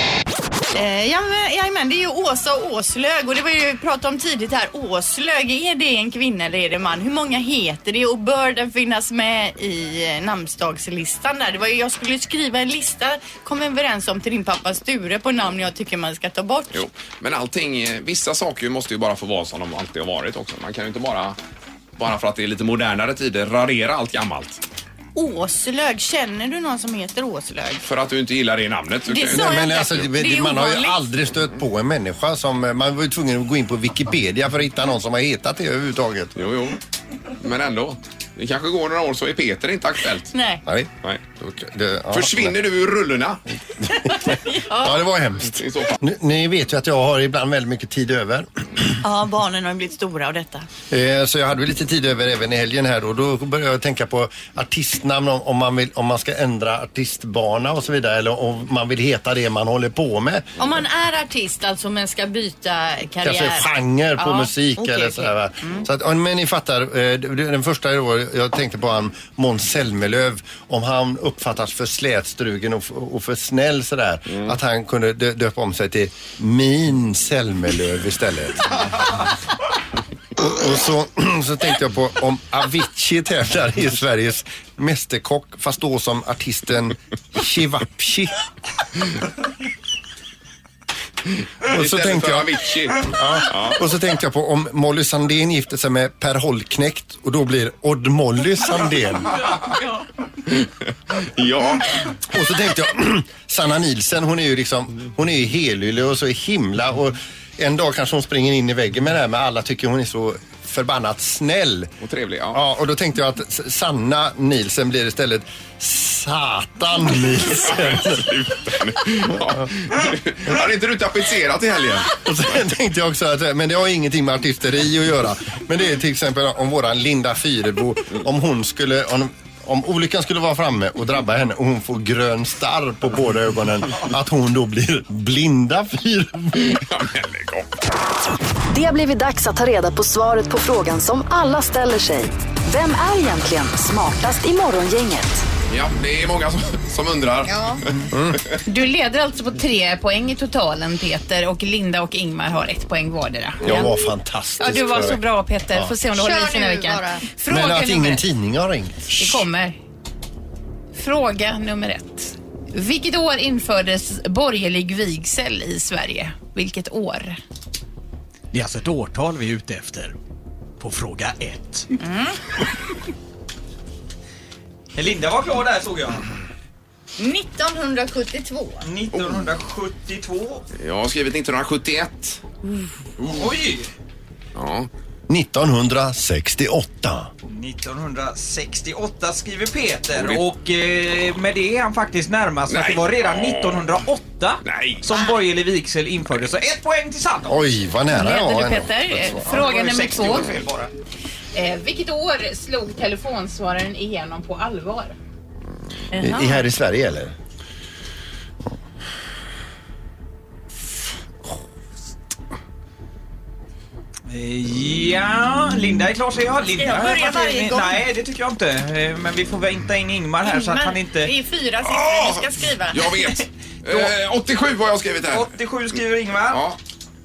Eh, ja, men, jajamän, det är ju Åsa och Åslög och det var ju prat om tidigt här. Åslög, är det en kvinna eller är det en man? Hur många heter det och bör den finnas med i eh, namnsdagslistan där? Det var ju, jag skulle ju skriva en lista, kom överens om till din pappa Sture på namn jag tycker man ska ta bort. Jo, men allting, eh, vissa saker måste ju bara få vara som de alltid har varit också. Man kan ju inte bara, bara för att det är lite modernare tider, radera allt gammalt. Åslög, känner du någon som heter Åslög? För att du inte gillar det namnet. så Det kan ju- sa jag Nej, men inte. alltså, Det är det, man har ju ovanligt. aldrig stött på en människa som... eh, Man var ju tvungen att gå in på Wikipedia för att hitta någon som har hetat det överhuvudtaget. Jo, jo. Men ändå. Det kanske går några år så är Peter inte aktuellt. Nej. Nej. Nej. Det, ja. Försvinner du ur rullorna? Ja, det var hemskt. I så fall. Nu, ni vet ju att jag har ibland väldigt mycket tid över. Ja, barnen har ju blivit stora av detta. Eh, Så jag hade väl lite tid över även i helgen här då. Då började jag tänka på artistnamn om, om, man, vill, om man ska ändra artistbana och så vidare. Eller om man vill heta det man håller på med. Om man är artist alltså men ska byta karriär. Kanske genre på Ja, musik okej, eller okej. Mm. sådär va. Så att, ja, men ni fattar, eh, det- det- den första då, jag tänkte på han Måns Zelmerlöw, om han uppfattas för slätstrugen och, f- och för snäll sådär. Mm. Att han kunde dö- döpa om sig till Min Zelmerlöw istället. Och, och så, så tänkte jag på om Avicii tävlar i Sveriges Mästerkock fast då som artisten Shivapchi. Och så Istället tänkte för jag... Avicii. Ja. Och så tänkte jag på om Molly Sandén gifter sig med Per Holknekt och då blir Odd Molly Sandén. Ja. Och så tänkte jag, Sanna Nilsen hon är ju liksom, hon är ju helylle och så himla och en dag kanske hon springer in i väggen med det här men alla tycker hon är så förbannat snäll. Och trevlig, ja. ja. Och då tänkte jag att S- Sanna Nielsen blir istället Satan Nielsen. Ja. Hade inte du tapetserat i helgen? Och sen tänkte jag också att, men det har ingenting med artisteri att göra. Men det är till exempel om våran Linda Fyrebo, om hon skulle, om, om olyckan skulle vara framme och drabba henne och hon får grön starr på båda ögonen, att hon då blir Blinda Fyrebo. Det har blivit dags att ta reda på svaret på frågan som alla ställer sig. Vem är egentligen smartast i morgongänget? Ja, det är många som, som undrar. Ja. Mm. Du leder alltså på tre poäng i totalen Peter och Linda och Ingmar har ett poäng vardera. Jag var Ja, fantastisk. du var så bra Peter. Ja. Får se om du håller i sig den här veckan. Fråga Men att nummer ingen ett. tidning har ringt. Det kommer. Fråga nummer ett. Vilket år infördes borgerlig vigsel i Sverige? Vilket år? Det är alltså ett årtal vi är ute efter. På fråga ett. Linda var klar där såg jag. 1972. 1972. Jag har skrivit 1971. Oj! Ja. 1968. 1968 skriver Peter Roligt. och eh, med det är han faktiskt närmast. Nej. Nej. Det var redan Ja. 1908 som borgerlig vigsel infördes. Så ett poäng till Sandra. Oj, vad nära jag Vet var. du, ändå. Peter? Eh, Det Fråga var ju nummer 60 två. år fel bara. Eh, vilket år slog telefonsvararen igenom på allvar? I, i, här i Sverige eller? Eh, Ja, Linda är klar säger jag. Linda Ska jag börja har varit- varje gång? Nej, det tycker jag inte. Eh, Men vi får vänta in Ingmar här så att Ingmar, han inte... Det är fyra siffror du ska skriva. Jag vet. Eh, 87 har jag skrivit här. 87 skriver Ingmar. Ja.